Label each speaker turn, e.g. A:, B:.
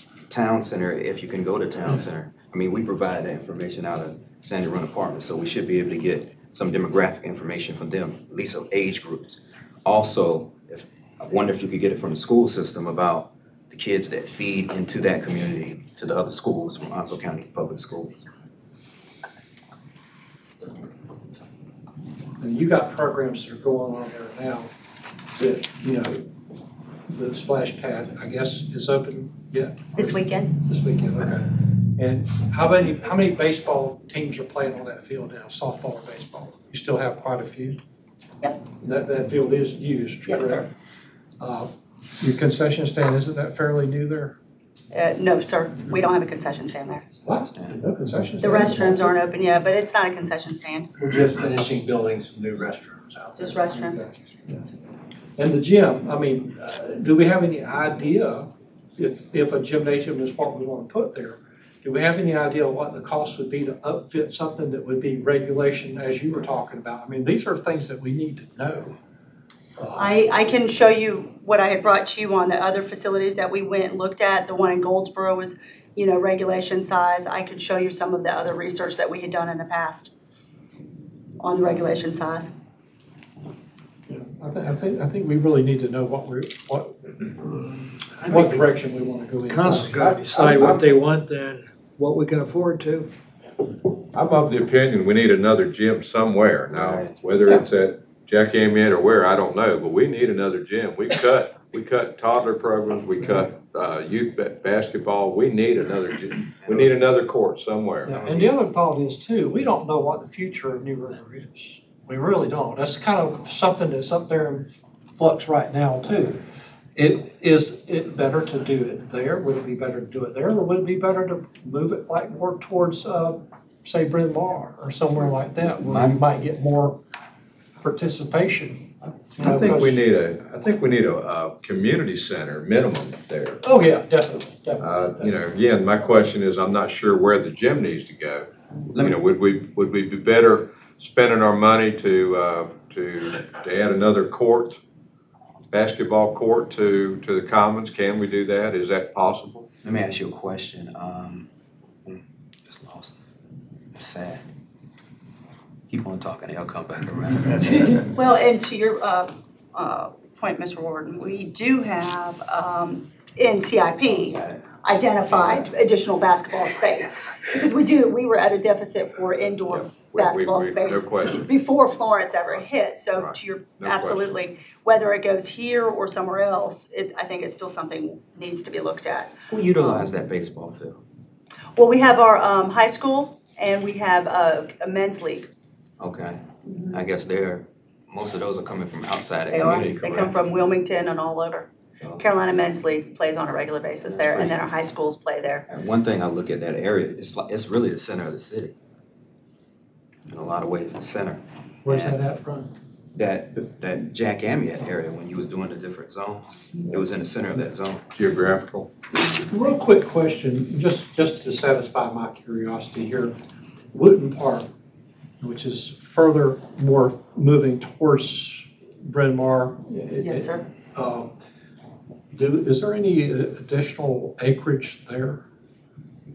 A: town center, if you can go to town center. I mean, we provide that information out of Sandy Run Apartments, so we should be able to get some demographic information from them, at least of age groups. Also, if, I wonder if you could get it from the school system about the kids that feed into that community to the other schools from Onslow County Public Schools.
B: And you got programs that are going on there now that, you know, the splash pad, I guess, is open yet?
C: this weekend.
B: This weekend, okay. And how many, how many baseball teams are playing on that field now, softball or baseball? You still have quite a few?
C: Yep.
B: That, that field is used,
C: Yes, sir.
B: Uh, Your concession stand, isn't that fairly new there?
C: Uh, no, sir, we don't have a concession stand there.
B: What? No concession stand?
C: The restrooms aren't open yet, but it's not a concession stand,
D: We're just finishing building some new restrooms out there.
C: just restrooms.
B: And the gym, I mean, uh, do we have any idea if, if a gymnasium is what we want to put there? Do we have any idea what the cost would be to upfit something that would be regulation as you were talking about? I mean, these are things that we need to know. Uh,
C: I, I can show you what I had brought to you on the other facilities that we went and looked at. The one in Goldsboro was, you know, regulation size. I could show you some of the other research that we had done in the past on the regulation size.
B: Yeah, I think, I think, I think we really need to know what we're, what, what direction we want to go in.
E: council's gotta decide what they want, then what we can afford to.
F: I'm of the opinion we need another gym somewhere. Now,
A: Right.
F: whether it's at Jack Amyette or where, I don't know, but we need another gym. We cut, we cut toddler programs, we cut, uh, youth ba- basketball. We need another gym. We need another court somewhere.
B: Yeah, And the other thought is too, we don't know what the future of New River is. We really don't. That's kind of something that's up there in flux right now too. It, is it better to do it there? Would it be better to do it there? Or would it be better to move it like more towards, uh, say Brynn Marr or somewhere like that where you might get more participation? you know,
F: I think we need a, I think we need a, a community center minimum there.
B: Oh, yeah, definitely,
F: Uh,
B: definitely.
F: you know, again, my question is, I'm not sure where the gym needs to go. You know, would we, would we be better spending our money to, uh, to, to add another court, basketball court to, to the commons? Can we do that? Is that possible?
A: Let me ask you a question. Um, just lost. it. Sad. Keep on talking, I'll come back around.
C: Well, and to your uh, uh, point, Mr. Warden, we do have um, in CIP identified additional basketball space. Because we do, we were at a deficit for indoor
F: We- we-
C: basketball
F: we- No
C: space
F: question.
C: before Florence ever hit. So
F: Right.
C: to your,
F: No question.
C: absolutely, whether it goes here or somewhere else, it, I think it's still something needs to be looked at.
A: Who utilized that baseball field?
C: Well, we have our um, high school and we have a a men's league.
A: Okay, I guess they're, most of those are coming from outside the
C: They are,
A: community,
C: they come from Wilmington and all over.
A: So-
C: Carolina Men's League plays on a regular basis there, and then our high schools play there.
A: And one thing I look at that area, it's like, it's really the center of the city. In a lot of ways, the center.
B: Where's that at from?
A: That, that Jack Amyette area, when you was doing the different zones, it was in the center of that zone.
F: Geographical.
B: Real quick question, just, just to satisfy my curiosity here. Wooten Park, which is further more moving towards Brynn Marr. it-
C: Yes, sir.
B: uh, Do, is there any uh, additional acreage there?